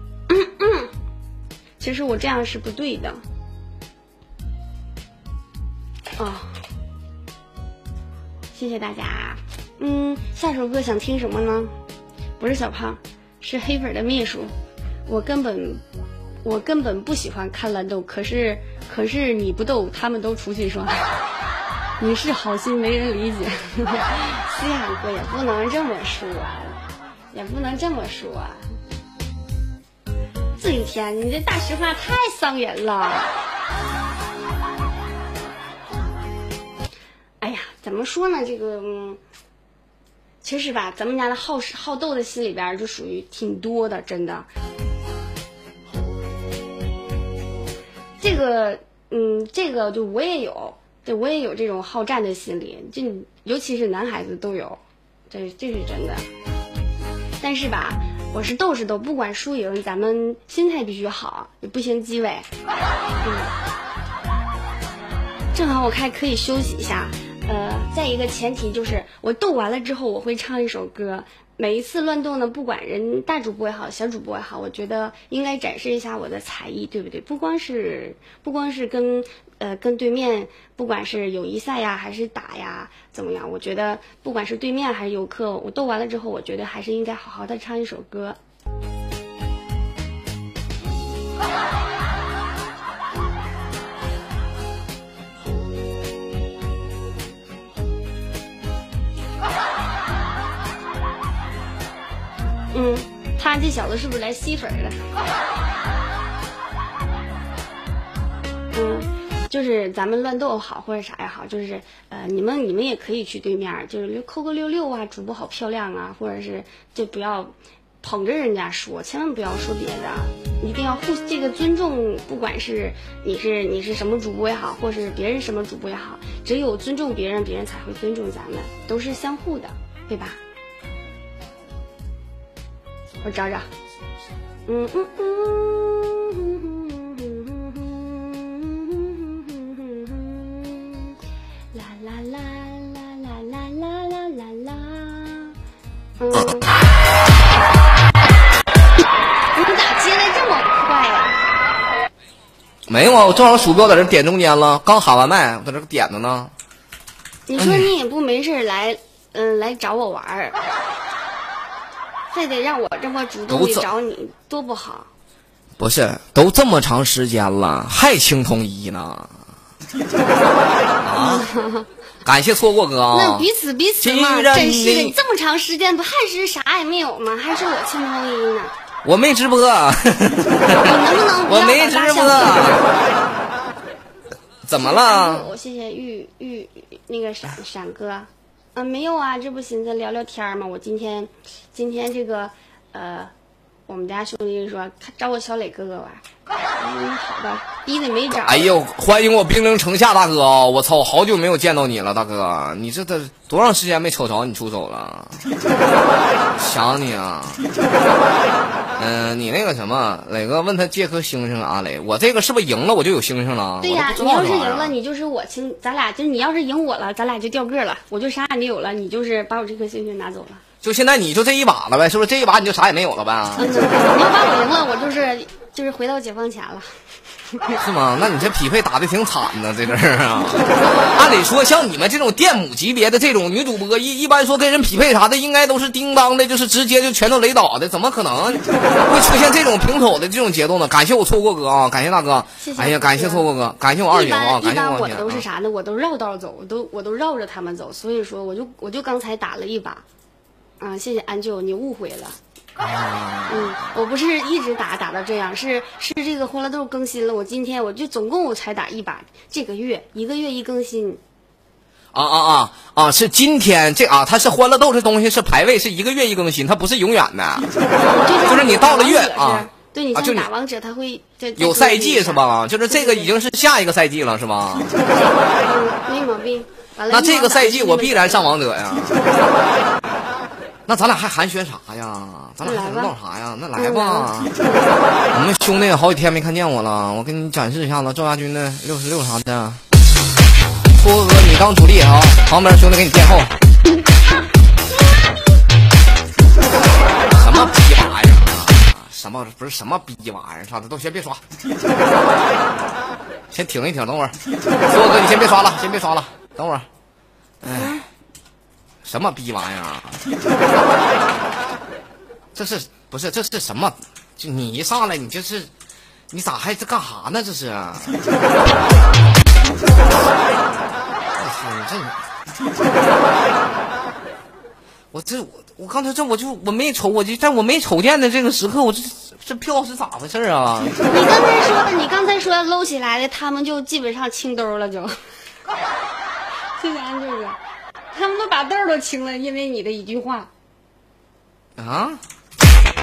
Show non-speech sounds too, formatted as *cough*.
其实我这样是不对的。哦，谢谢大家。嗯，下首歌想听什么呢？不是小胖，是黑粉的秘书。我根本我根本不喜欢看乱斗，可是可是你不逗，他们都出去说 *laughs* 你是好心没人理解。思雅哥也不能这么说，也不能这么说。这一天，你这大实话太伤人了。哎呀，怎么说呢？这个，嗯其实吧，咱们家的好好斗的心里边就属于挺多的，真的。这个，嗯，这个就我也有，对我也有这种好战的心理，这尤其是男孩子都有，这这是真的。但是吧，我是斗是斗，不管输赢，咱们心态必须好，也不行鸡尾。嗯，正好我看可以休息一下。呃，再一个前提就是，我斗完了之后，我会唱一首歌。每一次乱斗呢，不管人大主播也好，小主播也好，我觉得应该展示一下我的才艺，对不对？不光是不光是跟呃跟对面不管是友谊赛呀还是打呀怎么样，我觉得不管是对面还是游客，我斗完了之后，我觉得还是应该好好的唱一首歌。*laughs* 嗯，他这小子是不是来吸粉儿了？*laughs* 嗯，就是咱们乱斗好或者啥也好，就是呃，你们你们也可以去对面，就是扣个六六啊，主播好漂亮啊，或者是就不要捧着人家说，千万不要说别的，一定要互这个尊重，不管是你是你是什么主播也好，或是别人什么主播也好，只有尊重别人，别人才会尊重咱们，都是相互的，对吧？我找找，嗯嗯嗯，啦啦啦啦啦啦啦啦啦啦，嗯，你咋接的这么快呀、没有啊，我正好鼠标在这点中间了，刚喊完麦，我在这点着呢。你说你也不没事儿来，嗯、来找我玩儿，非得让我这么主动的找你，多不好。不是，都这么长时间了，还青铜一呢？啊！*laughs* 感谢错过哥啊！那彼此彼此嘛，真是的，这么长时间不还是啥也没有吗？还是我青铜一呢？我没直播，你能不能不 *laughs* 我没直播 *laughs* 怎么了？我谢谢玉玉那个闪闪哥，啊没有啊，这不寻思聊聊天儿吗？我今天今天这个呃，我们家兄弟说看找我小磊哥哥玩，嗯好吧，逼的没招儿。哎呦，欢迎我兵临城下大哥啊！我操，好久没有见到你了，大哥，你这都多长时间没瞅着你出手了？*laughs* 想你啊！嗯、你那个什么，磊哥问他借颗星星啊，磊，我这个是不是赢了我就有星星了？对呀、你要是赢了，你就是我亲，咱俩就是你要是赢我了，咱俩就掉个了，我就啥也没有了，你就是把我这颗星星拿走了。就现在你就这一把了呗，是不是？这一把你就啥也没有了呗？*laughs* 嗯，你要把我赢了，我就是就是回到解放前了。*laughs* 是吗？那你这匹配打的挺惨呢，这阵儿啊。按理说，像你们这种电母级别的这种女主播，一一般说跟人匹配啥的，应该都是叮当的，就是直接就全都雷倒的，怎么可能会出现这种平手的这种节奏呢？感谢我错过哥啊，感谢大哥谢。谢哎呀，感谢错过哥，感谢我二一姐啊，般一般我感谢我二姐。都是啥呢？我都绕道走，我都我都绕着他们走，所以说我就我就刚才打了一把，啊，谢谢安舅，你误会了。*laughs* 嗯，我不是一直打打到这样，是是这个欢乐豆更新了，我今天我就总共我才打一把，这个月一个月一更新，啊啊啊啊！是今天这啊，它是欢乐豆这东西是排位，是一个月一更新，它不是永远的。*laughs* 就就是你到了月啊对你像打王者，他会这有赛季是？吧？就是这个已经是下一个赛季了，是吧？嗯，*laughs* 没毛病。那这个赛季我必然上。王者呀。那咱俩还寒暄啥呀？咱俩还能唠啥呀？那来吧，*laughs* 我们兄弟好几天没看见我了，我给你展示一下子赵家军的六十六啥的。托哥，你当主力啊，旁边兄弟给你垫后。什么逼玩意儿啊？什么不是什么逼玩意儿？啥的都先别刷，先挺一挺，等会儿。*laughs* 托哥，你先别刷了，先别刷了，等会儿。哎，什么逼玩意儿啊？*laughs* 这是不是这是什么？就你一上来，你这是，你咋还这干啥呢？这是？这这，*laughs* 我这我我刚才这我就我没瞅，我就在我没瞅见的这个时刻，我这这票是咋回事啊？你刚才说的，你刚才说搂起来的，他们就基本上清兜了就。谢谢安舅哥，他们都把豆都清了，因为你的一句话。啊？